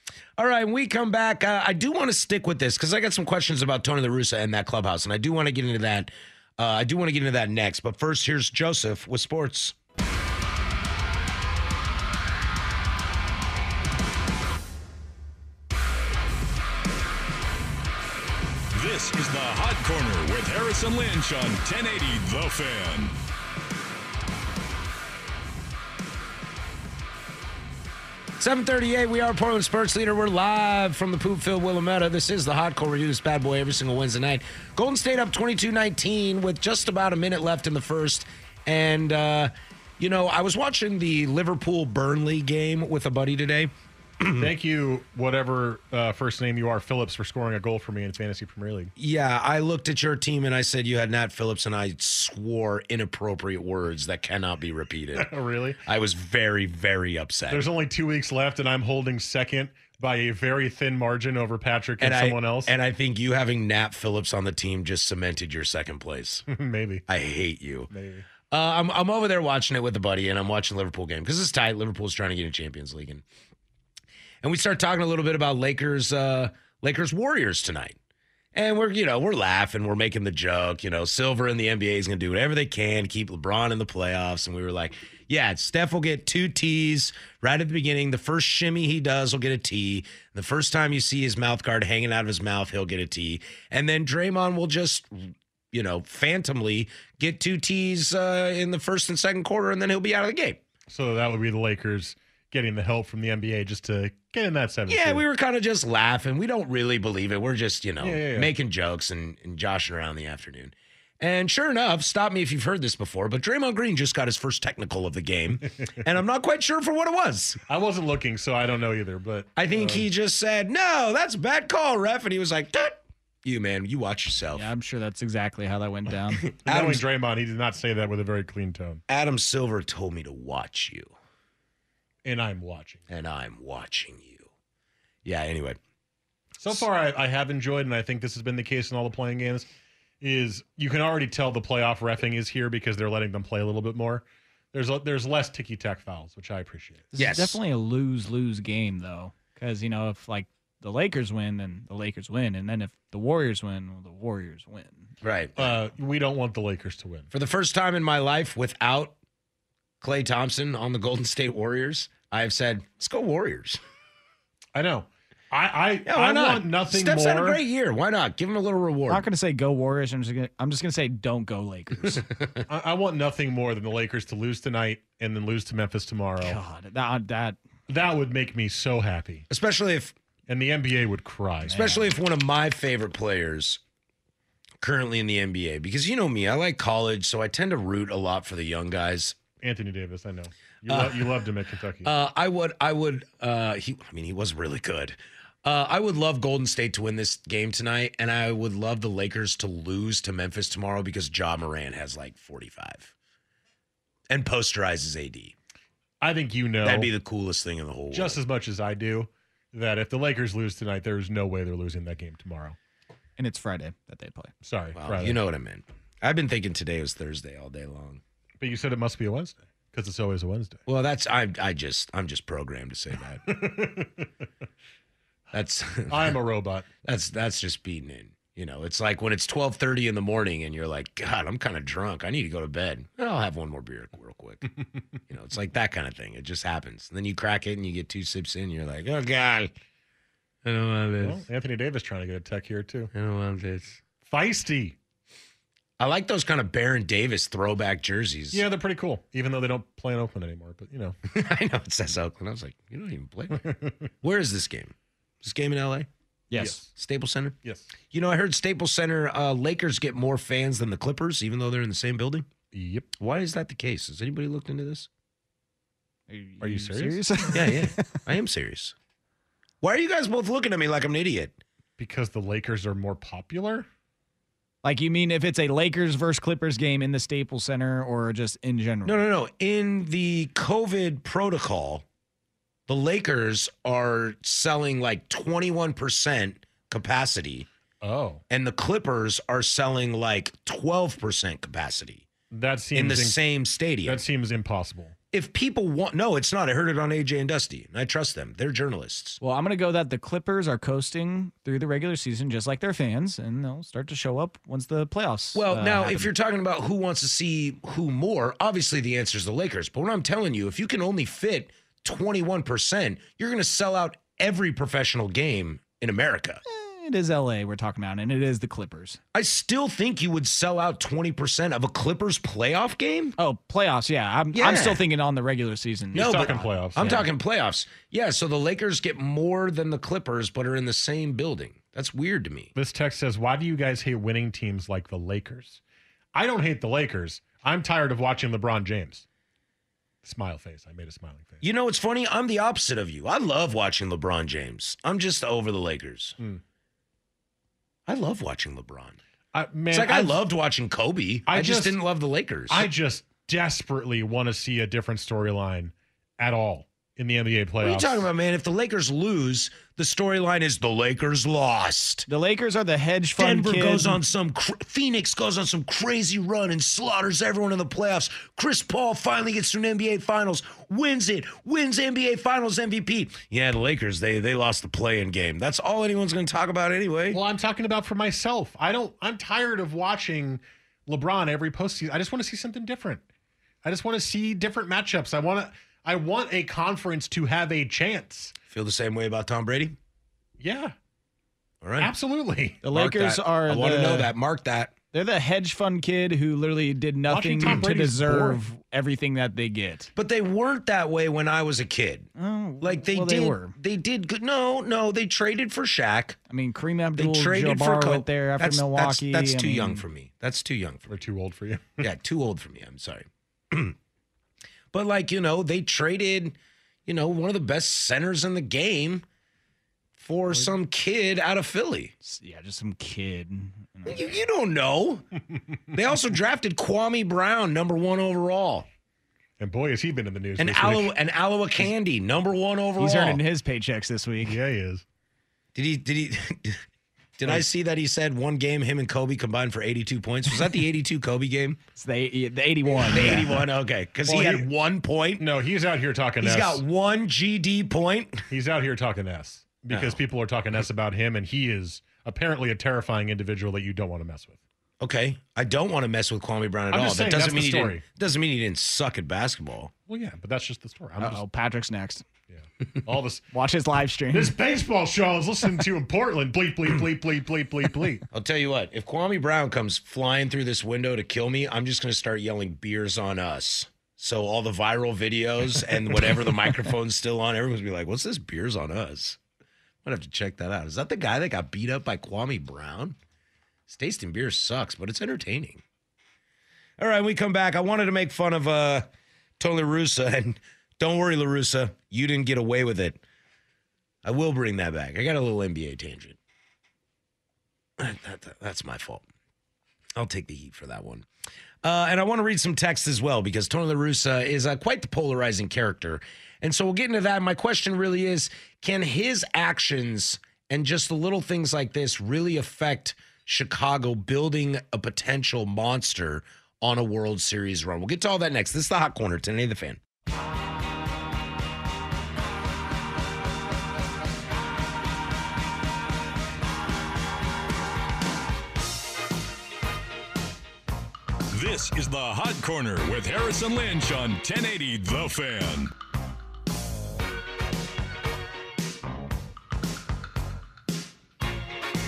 All right, when we come back, uh, I do want to stick with this because I got some questions about Tony La Russa and that clubhouse, and I do want to get into that. Uh, I do want to get into that next, but first, here's Joseph with sports. This is the Hot Corner with Harrison Lynch on 1080 The Fan. Seven thirty-eight. We are Portland sports leader. We're live from the Poopfield Willamette. This is the Hot Core. We do this bad boy every single Wednesday night. Golden State up 22-19 with just about a minute left in the first, and uh, you know I was watching the Liverpool Burnley game with a buddy today. Hmm. Thank you, whatever uh, first name you are, Phillips, for scoring a goal for me in Fantasy Premier League. Yeah, I looked at your team and I said you had Nat Phillips, and I swore inappropriate words that cannot be repeated. Oh, really? I was very, very upset. There's only two weeks left, and I'm holding second by a very thin margin over Patrick and, I- someone else. And I think you having Nat Phillips on the team just cemented your second place. Maybe. I hate you. Maybe. Uh, I'm I'm over there watching it with a buddy, and I'm watching the Liverpool game because it's tight. Liverpool's trying to get in Champions League, and and we start talking a little bit about Lakers uh, Lakers Warriors tonight. And we're you know we're laughing, we're making the joke. You know, Silver and the NBA is going to do whatever they can to keep LeBron in the playoffs. And we were like, yeah, Steph will get two tees right at the beginning. The first shimmy he does will get a tee. The first time you see his mouth guard hanging out of his mouth, he'll get a tee. And then Draymond will just you know, phantomly get two tees uh, in the first and second quarter, and then he'll be out of the game. So that would be the Lakers getting the help from the NBA just to get in that seven. Yeah, seed. we were kind of just laughing. We don't really believe it. We're just, you know, Yeah, yeah, yeah. making jokes and, and joshing around in the afternoon. And sure enough, stop me if you've heard this before, but Draymond Green just got his first technical of the game, and I'm not quite sure for what it was. I wasn't looking, so I don't know either. But I think Um, he just said, "No, that's a bad call, ref," and he was like, "Tut, "You man, you watch yourself." Yeah, I'm sure that's exactly how that went down. knowing Draymond, he did not say that with a very clean tone. Adam Silver told me to watch you. And I'm watching. and I'm watching you. Yeah, anyway. So far, I, I have enjoyed, and I think this has been the case in all the playing games. Is you can already tell the playoff refing is here because they're letting them play a little bit more. There's a, there's less ticky tack fouls, which I appreciate. This is definitely a lose lose game though, because you know if like the Lakers win, then the Lakers win, and then if the Warriors win, well, the Warriors win. Right. Uh, we don't want the Lakers to win. For the first time in my life without Clay Thompson on the Golden State Warriors, I've said, let's go Warriors. I know. I I, Yeah, why I not? want nothing Steph's more. had a great year. Why not? Give him a little reward. I'm not gonna say go Warriors. I'm just gonna I'm just gonna say don't go Lakers. I, I want nothing more than the Lakers to lose tonight and then lose to Memphis tomorrow. God, that that That would make me so happy. Especially if and the NBA would cry. Especially if one of my favorite players currently in the NBA, because you know me, I like college, so I tend to root a lot for the young guys. Anthony Davis, I know. You, Uh, lo- you loved him at Kentucky. Uh, I would, I would, uh, he, I mean, he was really good. Uh, I would love Golden State to win this game tonight, and I would love the Lakers to lose to Memphis tomorrow because Ja Moran has like 45 and posterizes AD. I think you know That'd be the coolest thing in the whole just world. as much as I do that if the Lakers lose tonight, there's no way they're losing that game tomorrow. And it's Friday that they play. Sorry, Well, Friday. Um, you know what I meant. I've been thinking today was Thursday all day long. But you said it must be a Wednesday because it's always a Wednesday. Well, that's I. I just I'm just programmed to say that. that's I'm a robot. That's that's just beating in. You know, it's like when it's 12:30 in the morning and you're like, God, I'm kind of drunk. I need to go to bed. I'll have one more beer real quick. you know, it's like that kind of thing. It just happens. And then you crack it and you get two sips in. You're like, Oh God, I don't want this. Well, Anthony Davis trying to get a tech here too. I don't want this. Feisty. I like those kind of Baron Davis throwback jerseys. Yeah, they're pretty cool. Even though they don't play in Oakland anymore, but you know, I know it says Oakland. I was like, you don't even play. there." Where is this game? Is this game in LA? Yes. Staples Center? Yes. You know, I heard Staples Center uh, Lakers get more fans than the Clippers, even though they're in the same building. Yep. Why is that the case? Has anybody looked into this? Are you serious? yeah, yeah. I am serious. Why are you guys both looking at me like I'm an idiot? because the Lakers are more popular. Like you mean if it's a Lakers versus Clippers game in the Staples Center or just in general? No, no, no. In the COVID protocol, the Lakers are selling like 21% capacity, Oh, and the Clippers are selling like 12% capacity that seems in the inc- same stadium. That seems impossible. if people want, no, it's not. I heard it on AJ and Dusty, and I trust them. They're journalists. Well, I'm going to go that the Clippers are coasting through the regular season just like their fans, and they'll start to show up once the playoffs. Well, uh, now, happen. if you're talking about who wants to see who more, obviously the answer is the Lakers. But what I'm telling you, if you can only fit 21%, you're going to sell out every professional game in America. Eh, it is LA we're talking about, and it is the Clippers. I still think you would sell out 20% of a Clippers playoff game. Oh, playoffs. Yeah, I'm, Yeah. I'm still thinking on the regular season. No, Oh, but talking playoffs. I'm Yeah. talking playoffs. Yeah, so the Lakers get more than the Clippers, but are in the same building. That's weird to me. This text says, "Why do you guys hate winning teams like the Lakers?" I don't hate the Lakers. I'm tired of watching LeBron James. Smile face. I made a smiling face. You know what's funny? I'm the opposite of you. I love watching LeBron James. I'm just over the Lakers. Hmm. I love watching LeBron. I, man, it's like I, I've- loved watching Kobe. I, I just, just- didn't love the Lakers. I just desperately want to see a different storyline at all in the NBA playoffs. what are you talking about, man? If the Lakers lose, the storyline is the Lakers lost. the Lakers are the hedge fund. Denver kid. goes on some cr- Phoenix goes on some crazy run and slaughters everyone in the playoffs. Chris Paul finally gets to an NBA Finals, wins it, wins NBA Finals MVP. Yeah, the Lakers they they lost the play-in game. That's all anyone's going to talk about anyway. Well, I'm talking about for myself. I don't. I'm tired of watching LeBron every postseason. I just want to see something different. I just want to see different matchups. I want to. I want a conference to have a chance. Feel the same way about Tom Brady? Yeah, All right, absolutely. The Mark Lakers that. are. I want to the- know that. Mark that. They're the hedge fund kid who literally did nothing Watching Tom to Brady's deserve everything that they get. But they weren't that way when I was a kid. Oh, Like they well, did. They were. they did good. No, no, they traded for Shaq. I mean, Kareem They traded for Abdul-Jabbar Kobe. went there after that's, that's- Milwaukee. That's, I too young mean, for me. That's too young for We're me. too old for you. yeah, too old for me. I'm sorry. but like you know, they traded, you know, one of the best centers in the game for some kid out of Philly. Yeah, just some kid. you know. You, you don't know. they also drafted Kwame Brown, number one overall, And boy, has he been in the news. and this Aloe week. and Aloe Candy, number one overall. He's earning his paychecks this week. Yeah, he is. Did he? Did he? Did I see that he said one game him and Kobe combined for 82 points? Was that the 82 Kobe game? It's the, eight- the 81. The yeah. 81, okay, because Well, he had he- Mm-hmm. one point. No, he's out here talking. He's S. got one GD point. He's out here talking S because Oh. people are talking S about him, and he is apparently a terrifying individual that you don't want to mess with. Okay, I don't want to mess with Kwame Brown at I'm all. just saying, that that's the doesn't mean he didn't, story. doesn't mean he didn't suck at basketball. Well, yeah, but that's just the story. I'm Uh-oh, Patrick's next. just yeah. all this. Watch his live stream. This baseball show I was listening to in Portland. Bleep bleep bleep bleep bleep bleep bleep. I'll tell you what, if Kwame Brown comes flying through this window to kill me, I'm just going to start yelling beers on us. So all the viral videos and whatever the microphone's still on, everyone's gonna be like, "What's this beers on us?" Might have to check that out. Is that the guy that got beat up by Kwame Brown? His taste in beer sucks, but it's entertaining. All right, when we come back. I wanted to make fun of uh Tony Russa, and don't worry, Larusa, you didn't get away with it. I will bring that back. I got a little NBA tangent. That- that- that's my fault. I'll take the heat for that one. Uh, and I want to read some text as well because Tony La Russa is uh, quite the polarizing character. And so we'll get into that. My question really is can his actions and just the little things like this really affect Chicago building a potential monster on a World Series run? We'll get to all that next. This is the Hot Corner, today, the fan. This is the Hot Corner with Harrison Lynch on 1080 The Fan.